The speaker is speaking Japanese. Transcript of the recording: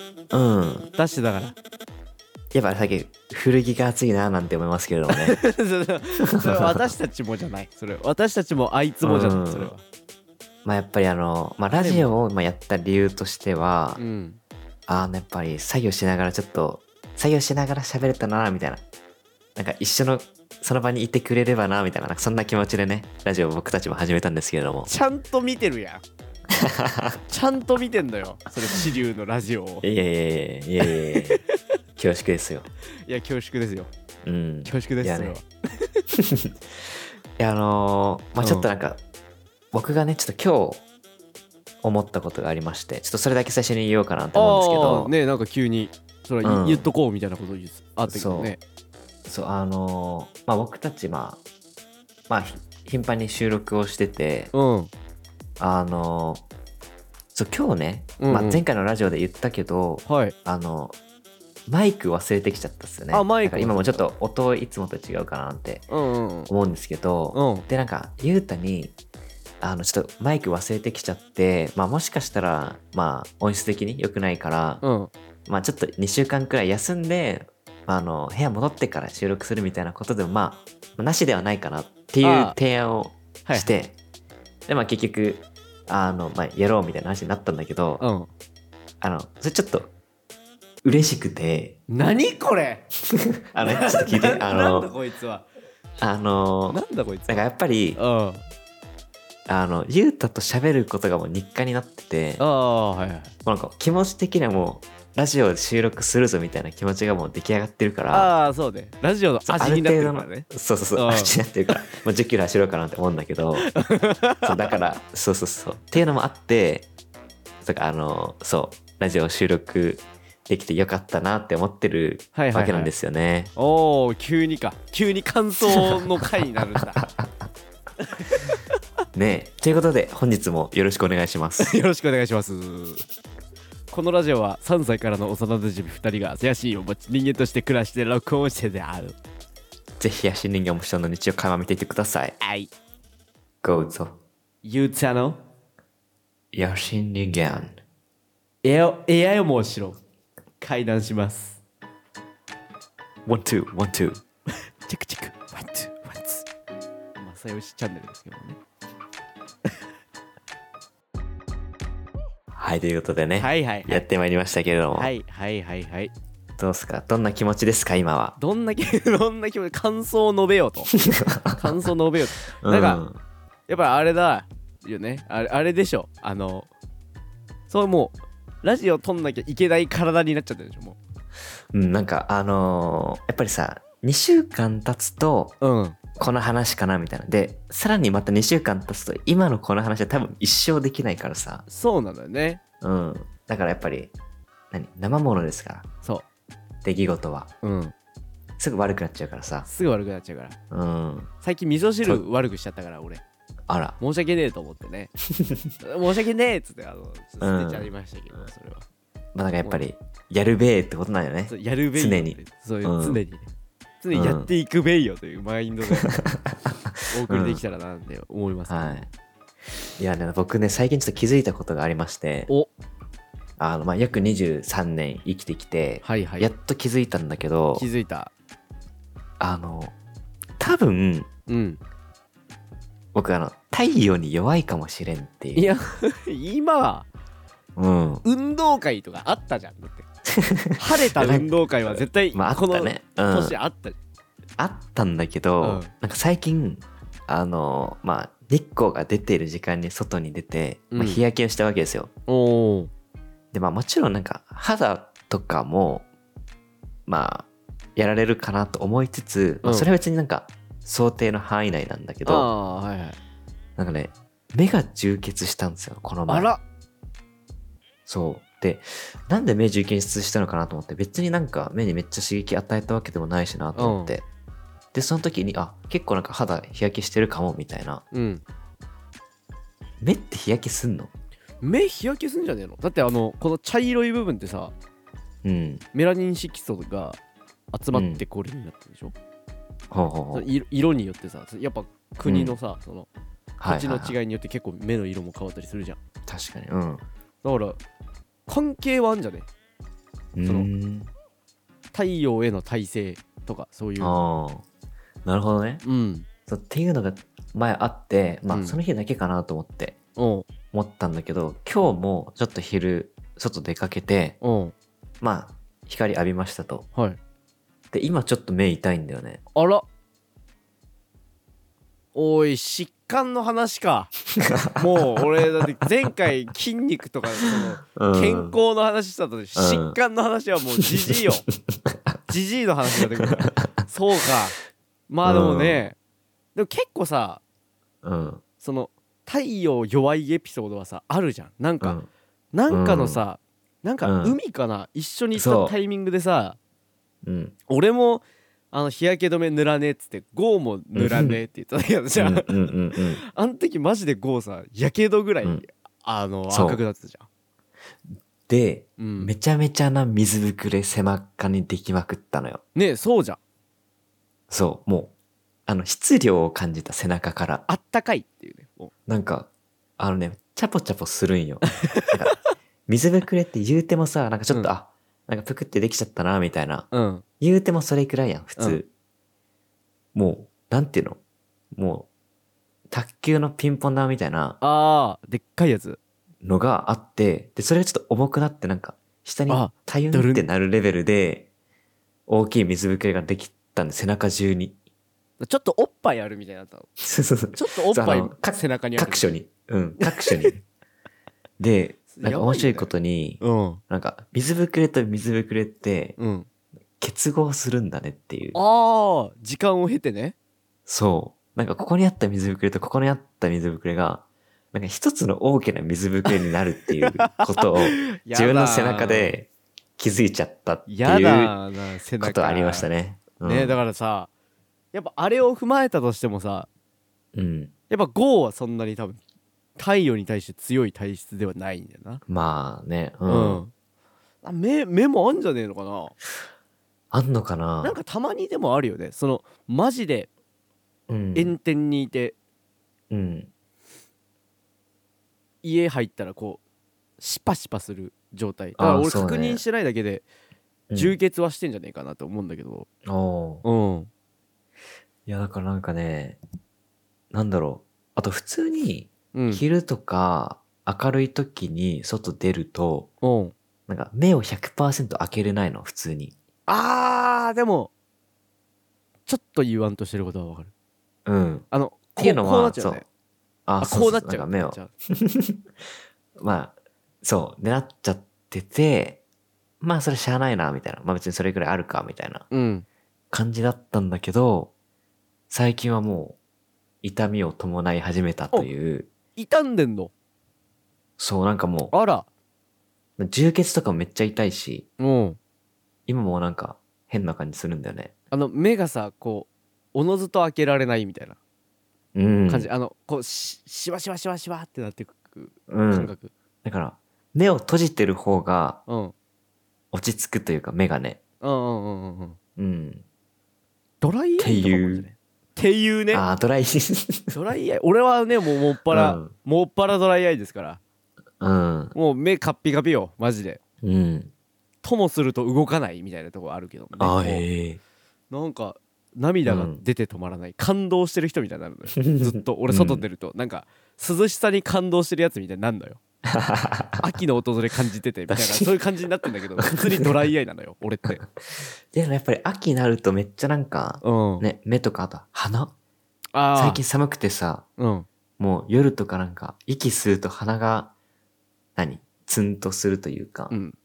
うん。ダッシュだ から。やっぱ最近古着が熱いななんて思いますけれども ね。それそれ私たちもじゃない。それ私たちもあいつもじゃうなんい。それは。まあやっぱりあの、まあラジオをまあやった理由としてはう、ん。あのやっぱり作業しながらちょっと、作業しながら喋れたなみたいな。なんか一緒の、その場にいてくれればなみたいな、なんかそんな気持ちでね、ラジオを僕たちも始めたんですけれども。ちゃんと見てるや ん。ちゃんと見てんだよ。それ支流のラジオをい。やいやいやいやいやいや 恐縮ですよ。いや恐縮ですよ。うん。恐縮でいすやそれねは。いやあのーまうあんちょっとなんか、僕がねちょっと今日思ったことがありましてちょっとそれだけ最初に言おうかなと思ああうんでねなんか急にそれうんは言っとこうみたいなこと言うあったけどね。すけどそうあのーまあ僕たちまあまあひ頻繁に収録をしててうん。あのーそう今日ね、うんうんまあ、前回のラジオで言ったけどはい。あのマイク忘れてきちゃったっすよねあマイクだから今もちょっと音いつもと違うかなってうんうん思うんですけど、うん。うん。でなんかゆうたにあのちょっとマイク忘れてきちゃって、まあ、もしかしたら、まあ、音質的に良くないから、うん。まあ、ちょっと2週間くらい休んで、まあ、あの部屋戻ってから収録するみたいなことでもまあなしではないかなっていうああ提案をはい。して、で、まあ、結局あの、まあ、やろうみたいな話になったんだけど、うん。あのそれちょっと嬉しくて何これ。あのちょっと聞いて なあんだのこいつは。あのなんだこいつなんかやっぱりああのゆうたと喋ることがもう日課になってて。ああはいはいもうなんか気持ち的にはもうラジオで収録するぞみたいな気持ちがもう出来上がってるからああそうねラジオのそう味になってるからねある程度のそうそうそううん味になってるからもう10キロ走ろうかなって思うんだ けどそうだからそうそうそうっていうのもあってだからあのそうラジオ収録できてよかったなって思ってるはいはいはいわけなんですよね、おお急にか急に感想の回になるんだねえということで本日もよろしくお願いしま すよろしくお願いしますこのラジオは3歳からの幼馴染2人が怪しいを持ち人間として暮らして録音してであるぜひ足人形も下の日をかま見ていてくださいはいどうぞゆうちゃの野心人間エアエアよもうしろ会談しますワンツーワンツーチェクチェクワンツーワンツー正義チャンネルですけどねはいということでね、はいはいはやっいてまいりましたけれども、はいはいはいはいどうすかどんな気持ちですか今はどんな気 どんな気持ち感想を述べよ うと感想を述べようとなんか、うんやっぱあれだよねあれあれでしょあのそうもうラジオ撮んなきゃいけない体になっちゃってるでしょもうん、なんかあのーやっぱりさ2週間経つとううんこの話かなみたいなでさらにまた2週間経つと今のこの話は多分一生できないからさそうなのよねうんだからやっぱり何生ものですからそ出来事はううんすぐ悪くなっちゃうからさすぐ悪くなっちゃうからうん最近味噌汁悪くしちゃったから俺あら申し訳ねえと思って ね申し訳ねえっつってあの捨てちゃいましたけど、それはまあなんかやっぱりやるべえってことなんよねそうやるべいよって常にそういううん常にね、常にやっていくべいよというマイン ドでお送りできたらなって思います、はいいやね僕ね最近ちょっと気づいたことがありましておあの、まあ、約23年生きてきて、はいはいやっと気づいたんだけど気づいたあの多分うん僕あの太陽に弱いかもしれんっていういや今はうん運動会とかあったじゃんだっ て晴れた運動会は絶対こまああったのね、うん、年あったじあったんだけど、うんなんか最近あのまあ日光が出ている時間に外に出て、まうあ、ん日焼けをしたわけですよ、ゃんおおでまあもちろんなんか肌とかもまあやられるかなと思いつつ、まあうんそれは別になんか想定の範囲内なんだけあど、あはいはいなんかね目が充血したんですよこの前あらそうでなんで目充血したのかなと思って別になんか目にめっちゃ刺激与えたわけでもないしなと思って、でその時にあ結構なんか肌日焼けしてるかもみたいなうん目って日焼けすんの目日焼けすんじゃねえのだってあのこの茶色い部分ってさうんメラニン色素が集まってこれになってるでしょ、ほうほうほそうの色色によってさやっぱ国のさ、そのは土地いはのいは違いいによって結構目の色も変わったりするじゃん確かにうんだから関係はあんじゃねそのうーん太陽への耐性とかそういうああなるほどねうんそうっていうのが前あってまうあんその日だけかなと思ってうん思ったんだけど今日もちょっと昼外出かけてうんまあ光浴びましたとはいで今ちょっと目痛いんだよねあらおい疾患の話 かもう俺だって前回筋肉とかその健うん康の話したとに疾患の話はもうじじいよじじいの話になってくるそうかまあでもね、でも結構さ うんその太陽弱いエピソードはさあるじゃんなんうか、んなんかのさ、なんかうん海かな、一緒にそ行っうたタイミングでさうん俺もあの日焼け止め塗らねえっつってゴーも塗らねえって言ったやつじゃん、うんうんうんうん あの時マジでゴーさやけどぐらい、うんあのそう赤くなってたじゃでん、うん、めちゃめちゃな水ぶくれ背中にできまくったのよねえそうじゃんそうもうあの質量を感じた背中からあったかいっていうねもなんかあのねチャポチャポするんよなんか水ぶくれって言うてもさなんかちょっと、うんあなんかぷくってできちゃったなみたいなううん言うてもそれくらいやん普通、もうなんていうのもう卓球のピンポン玉みたいなあーでっかいやつのがあってでそれがちょっと重くなってなんか下にあタユドルンンってなるレベルで大きい水ぶくれができたんで背中中にちょっとおっぱいあるみたいになったのそうそうそうちょっとおっそうぱあいのか背中にある各所にうん各所にでなんか面白いことにうんなんか水ぶくれと水ぶくれってうん結合するんだねっていうああ時間を経てねそうなんかここにあった水ぶくれとここにあった水ぶくれがなんか一つの大きな水ぶくれになるっていうことを 自分の背中で気づいちゃったっていうやだな背中ことありましたね。うんねだからさやっぱあれを踏まえたとしてもさうん。やっぱゴーはそんなに多分太陽に対して強い体質ではないんだよなまあね、う。うんん、あ目目もあんじゃねえのかなあんのかななんかたまにでもあるよねそのマジでうん。炎天にいて、うん。家入ったらこうシパシパする状態だからあー俺そうね確認してないだけで充血はしてんじゃねえかなと思うんだけどうんおーうんいや、だからなんかね、なんだろう。あと普通に、うん昼とか明るい時に外出ると、うんなんか目を100%開けれないの、普通に。あーでもちょっと言わんとしてることはわかるうん。っあのていうのこうこうなはっ、ちゃうねああそこううそなうっちゃうなんか目じを。ゃあまあ、そう。で、なっちゃってて、まあそれしゃあないな、みたいな。まあ別にそれくらいあるか、みたいな。うん感じだったんだけど、最近はもう痛みを伴い始めたという、傷んでんのそうなんかもあらう、充血とかもめっちゃ痛いし、うん今もなんか変な感じするんだよね。あの目がさこうおのずと開けられないみたいなうん。感じ、あのこうししわしわしわしわってなってくう感ん。覚だから、目を閉じてる方がうん、うん、落ち着くというか、目がね。うんうんうんうんうん。ドライアイとかもあるんじゃないっていうねああ、ドライ。 ドライアイ俺はねもうもっぱら、うんもっぱらドライアイですからうん。もう目カッピカピよマジでうん。ともすると動かないみたいなとこあるけどもねああ、こうへえ。なんか涙が出て止まらない、感動してる人みたいになるのよずっと俺外出ると、なんか涼しさに感動してるやつみたいになるのよ 秋の訪れ感じててみたいな確かにそういう感じになってんだけ ど普通にドライアイなのよ俺ってでもやっぱり秋になるとめっちゃなんか、うん、ね、目とかあと鼻あー最近寒くてさ、うんもう夜とかなんか息吸うと鼻が何ツンとするというか、うん